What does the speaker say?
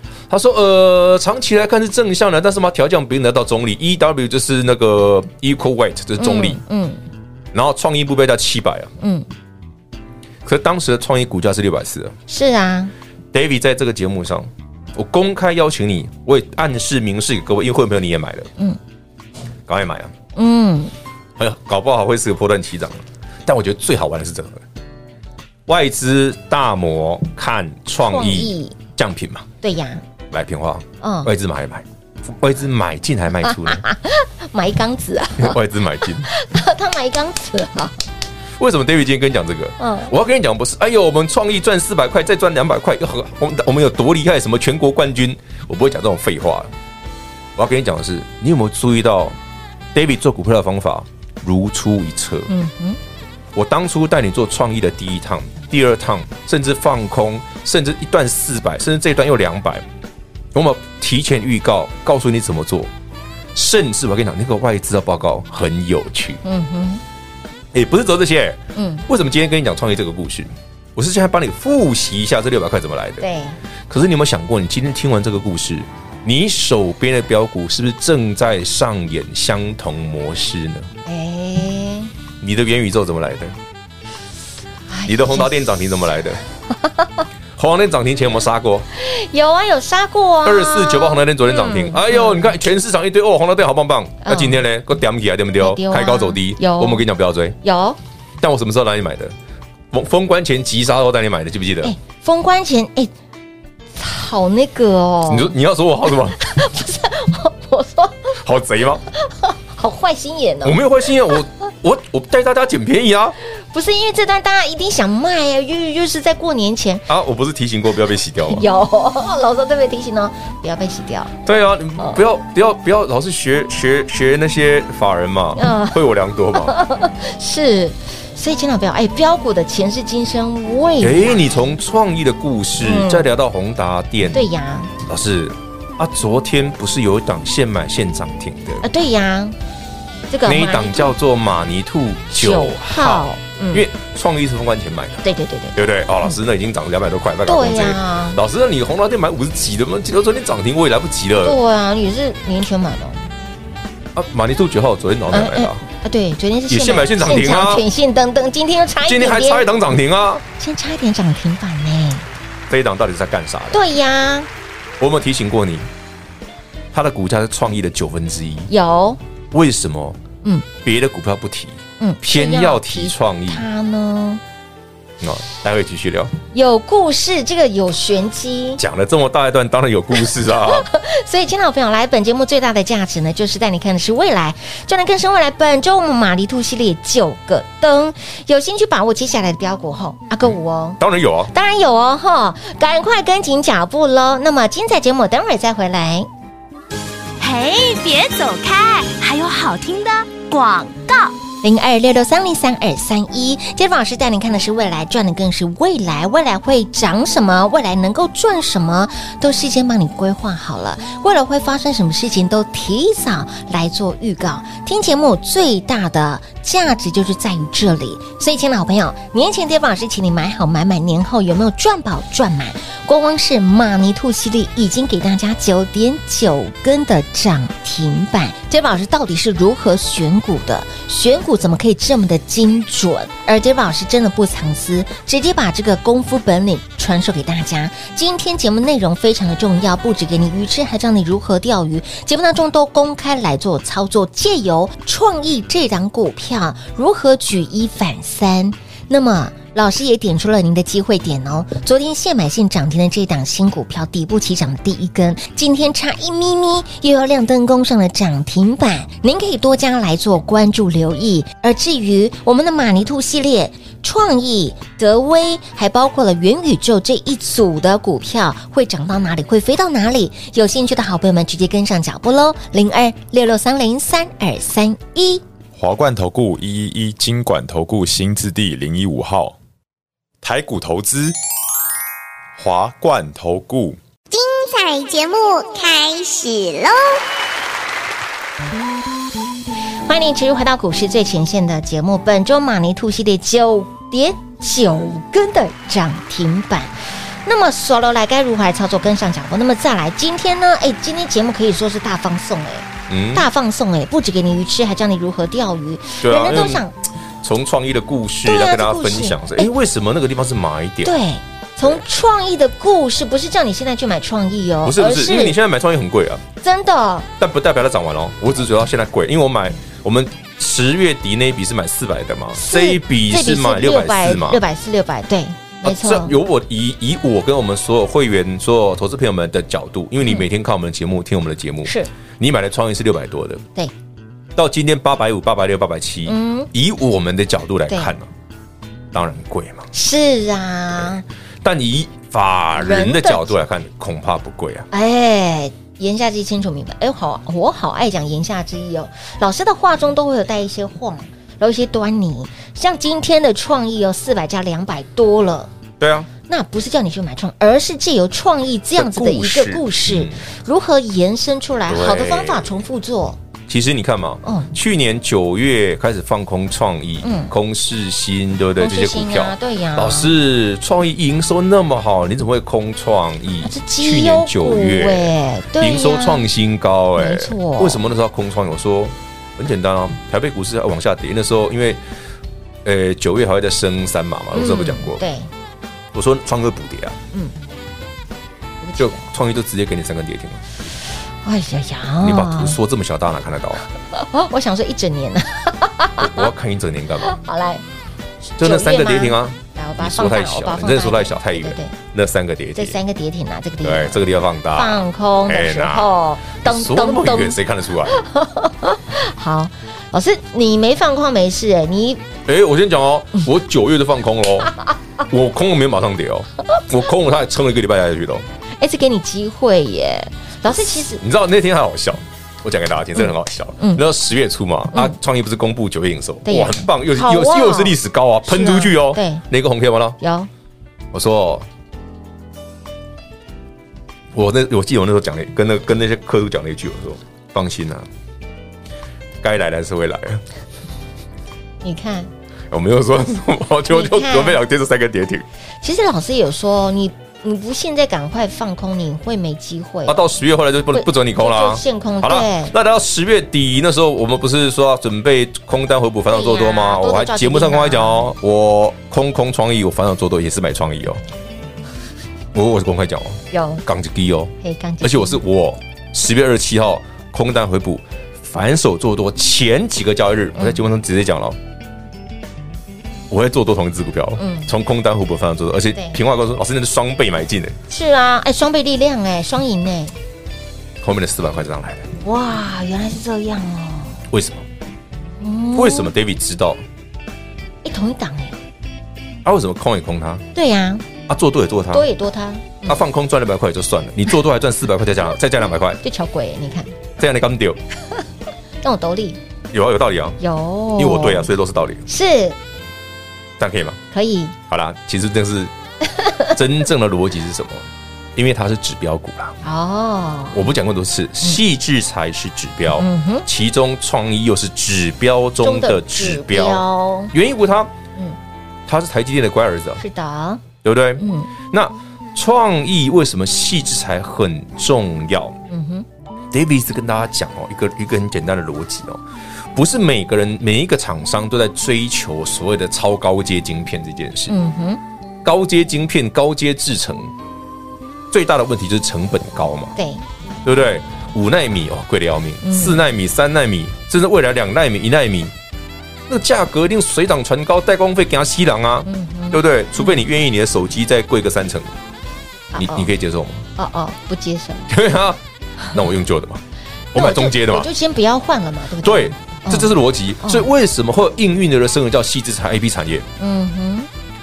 他说：“呃，长期来看是正向的，但是嘛，调降别人得到中立，EW 就是那个 equal weight，就是中立，嗯然后创意部被到七百啊，嗯，可是当时的创意股价是六百四啊。是啊， David 在这个节目上，我公开邀请你，我也暗示明示给各位，因为会员朋友你也买了，嗯嗯，赶快买啊！嗯哎呀，搞不好会是个波段起涨。但我觉得最好玩的是这个，外资大摩看创创意意降品嘛，对呀，来平花，嗯外资买还买，外资买进还卖出 呢，买一缸子啊， 外资买进。他买一缸子啊，为什么 David 今天跟你讲这个？嗯我要跟你讲不是，哎呦，我们创意赚四百块，再赚两百块，要很我们我们有多厉害，什么全国冠军，我不会讲这种废话。我要跟你讲的是，你有没有注意到 David 做股票的方法如出一辙？嗯嗯，我当初带你做创意的第一趟、第二趟，甚至放空，甚至一段四百，甚至这一段又两百，我们提前预告，告诉你怎么做。甚至我跟你讲，那个外资的报告很有趣。嗯哼，也不是走这些。嗯嗯，为什么今天跟你讲创业这个故事？我是现在帮你复习一下这六百块怎么来的。对，可是你有没有想过，你今天听完这个故事，你手边的标股是不是正在上演相同模式呢？哎，哎你的元宇宙怎么来的？你的宏达电涨停怎么来 的？宏达电涨停前有没有杀过？有啊，有杀过啊，二四九八宏达电昨天涨嗯停，哎呦，你看全市场一堆哦，宏达电好棒棒。那今天呢，给我点起来对不有嗯对？丢啊开高走低，有我们跟你讲不要追。有，但我什么时候让你买的？封封关前急杀后带你买的，记不记得？哎，封关前哎。好那个哦，你说你要说我好 什么？我说好贼吗？好坏心眼哦我，没有坏心眼，我我我带大家捡便宜啊！不是因为这段大家一定想卖呀、又又又是在过年前，啊，我不是提醒过不要被洗掉吗？有老师特别提醒哦，不要被洗掉。对啊，你嗯不要不要不要老是学学学那些法人嘛嗯， 会我良多嘛。是，所以千万不要哎，标股的前世今生未哎，你从创意的故事嗯再聊到宏达电，对呀老师啊，昨天不是有一档现买现涨停啊的，对呀，这个那一马档叫做马尼兔九九号号，，因嗯，为创意是封关前买的。对对对对，对不对？哦，老师，那已经涨两百多块，卖搞对啊呀老师，那你宏达电买五十几的吗？记得昨天涨停，我也来不及了。对啊，你是年全买的哦，啊，马尼兔九号昨天早上买的啊，啊对，昨天是也现买现涨停啊全线登登，今天又差一今点天还点，差一档涨停啊！先差一点涨停板呢，这一档到底是在干啥的？对呀，我有没有提醒过你？它的股价是创意的九分之一，有为什么？嗯嗯，别的股票不提，嗯，偏要提创意它呢啊、待会继续聊。有故事，这个有玄机，讲了这么大一段，当然有故事 啊。所以，亲老朋友，来本节目最大的价值呢，就是带你看的是未来，就能更深未来。本周我们马尼兔系列九个灯，有兴趣把握接下来的标股后，阿哥五哦。当然有啊。当然有哦，哈！赶快跟紧脚步喽。那么精彩节目等会儿再回来。嘿，别走开，还有好听的广告。零二六六三零三二三一。接着老师带您看的是未来，赚的更是未来，未来会涨什么，未来能够赚什么，都事先帮你规划好了。未来会发生什么事情，都提早来做预告。听节目最大的价值就是在于这里。所以，亲爱的好朋友，年前跌老师请你买好买满，年后有没有赚饱赚满？光光是马尼兔系列已经给大家九点九根的涨停板，杰宝老师到底是如何选股的？选股怎么可以这么的精准？而杰宝老师真的不藏私，直接把这个功夫本领传授给大家。今天节目内容非常的重要，不止给你鱼吃，还教你如何钓鱼。节目当中都公开来做操作，借由创意这档股票如何举一反三。那么。老师也点出了您的机会点哦。昨天现买现涨停的这档新股票底部起涨的第一根，今天差一咪咪又要亮灯攻上了涨停板，您可以多加来做关注留意。而至于我们的马尼兔系列、创意、德威，还包括了元宇宙这一组的股票会涨到哪里，会飞到哪里？有兴趣的好朋友们直接跟上脚步喽，零二六六三零三二三一。华冠投顾一一一金管投顾新字第零一五号，台股投资，华冠投顾。彩节目开始喽！欢迎你持续回到股市最前线的节目，本周马尼兔系列九点九根的涨停板。那么 solo 来该如何来操作跟上脚步？那么再来，今天呢？哎，今天节目可以说是大放送哎，嗯，大放送哎，不止给你鱼吃，还教你如何钓鱼，对啊人人都想从创意的故事对啊来跟大家这故分事享说，哎哎，为什么那个地方是买点？对。从创意的故事，不是叫你现在去买创意哦，不是不而是，因为你现在买创意很贵啊，真的但不代表它涨完了哦。我只是觉得它现在贵，因为我买我们十月底那一笔是买四百的嘛，这一笔是买六百四嘛六。百四六百，对，啊没这错，有我以以我跟我们所有会员、所有投资朋友们的角度，因为你每天看我们的节目、听我们的节目，是你买的创意是六百多的，对，到今天八百五、八百六、八百七嗯，以我们的角度来看呢、当然贵嘛。是啊，但以法人的角度来看，恐怕不贵啊。哎，言下之意清楚明白。哎，好，我好爱讲言下之意哦。老师的话中都会有带一些话，然后一些端倪。像今天的创意哦，四百加两百多了。对啊，那不是叫你去买创，而是借由创意这样子的一个的故故事，事嗯如何延伸出来对好的方法，重复做。其实你看嘛，嗯去年九月开始放空创意、嗯空世新，对不对？空这世些新股啊票，对呀老师，创意营收那么好，你怎么会空创意啊这？去绩优年股九月哎，对呀营收创新高，哎没错，为什么那时候要空创？我说很简单啊，台北股市要往下跌，那时候因为。呃，九月还会再升三码嘛？我之前不讲过嗯，对，嗯我说创哥补跌啊，我记得就创意就直接给你三根跌停了。哎呀呀，你把图缩这么小，大家哪看得到啊？哦，我想说一整年呢。我我要看一整年干嘛？好来，就那三个跌停啊！来哦我把它你说放大，太我把它小，你放真大的说太小太对远对对。那三个跌这停，三个跌停啊，这个地对方，这个地方放大，放空的时候，噔说哎噔那么远噔，谁看 得出来？好，老师你没放空没事哎，你哎，我先讲哦，我九月就放空喽， 我空了没有马上跌哦，我空了它还撑了一个礼拜下去的哦。哎这给你机会耶，老师其实你知道那天还好笑，我讲给大家听，真的很好笑。然后十月初嘛，啊，创意不是公布九月营收，嗯对呀哇，很棒，又是好又哇是又是历史高啊，喷出去哦。是啊对哪个红 K 完了？有我说，我那我记得我那时候讲了，跟那跟那些客户讲了一句，我说放心啊，该来的还是会来啊。 你看，我没有说 什么，就就你看准备两天这三个跌停其实老师有说，你你不现在赶快放空，你会没机会啊。。到十月后来就不对不准你空了、就啊，就限空好了对，那到十月底那时候，我们不是说要准备空单回补，反手做多对吗？呀多我多还抓节目上紧公啊开讲哦，我空空创意，我反手做多也是买创意哦。我我是公开讲哦，有港子低哦，可以钢琴，而且我是我十月二十七号空单回补，反手做多前几个交易日，我在节目上直接讲了，我会做多同一只股票，嗯从空单回补反手做多，而且对平话告诉老师那是双倍买进的，是啊，哎，双倍力量哎，双赢哎，后面的四百块就上来了，哇，原来是这样哦。为什么？嗯为什么 David 知道？哎同一档哎？啊，为什么空也空他？对呀，啊，做多也做他，多也多他嗯啊，放空赚两百块也就算了，你做多还赚四百块，再加再加两百块，就巧鬼，你看这样你敢丢？让我斗力有啊，有道理啊，有，因为我对啊，所以都是道理，是这样可以吗？可以好啦，其实这 是真正的逻辑是什么？因为它是指标股啦，哦，我不讲过多次，细致才是指标，嗯哼，其中创意又是指标中的指标。标原因股它嗯，它是台积电的乖儿子啊，是的，对不对？嗯那创意为什么细致才很重要？嗯哼， David 是跟大家讲哦，一个一个很简单的逻辑哦，不是每个人每一个厂商都在追求所谓的超高阶晶片这件事。嗯哼，高阶晶片、高阶制程，最大的问题就是成本高嘛，对，对不对？五纳米哦，贵的要命，嗯四纳米、三纳米，甚至未来两纳米、一纳米，那个价格一定水涨船高，代工费给他吸狼啊，嗯哼，对不对？除非你愿意你的手机再贵个三成，你哦你可以 接受吗？哦哦，不接受，对啊，那我用旧的嘛，我买中阶的嘛我。嗯就先不要换了嘛，对不对？对，这这是逻辑。所以为什么会有应运的人生而叫细资产 A B 产业？嗯哼，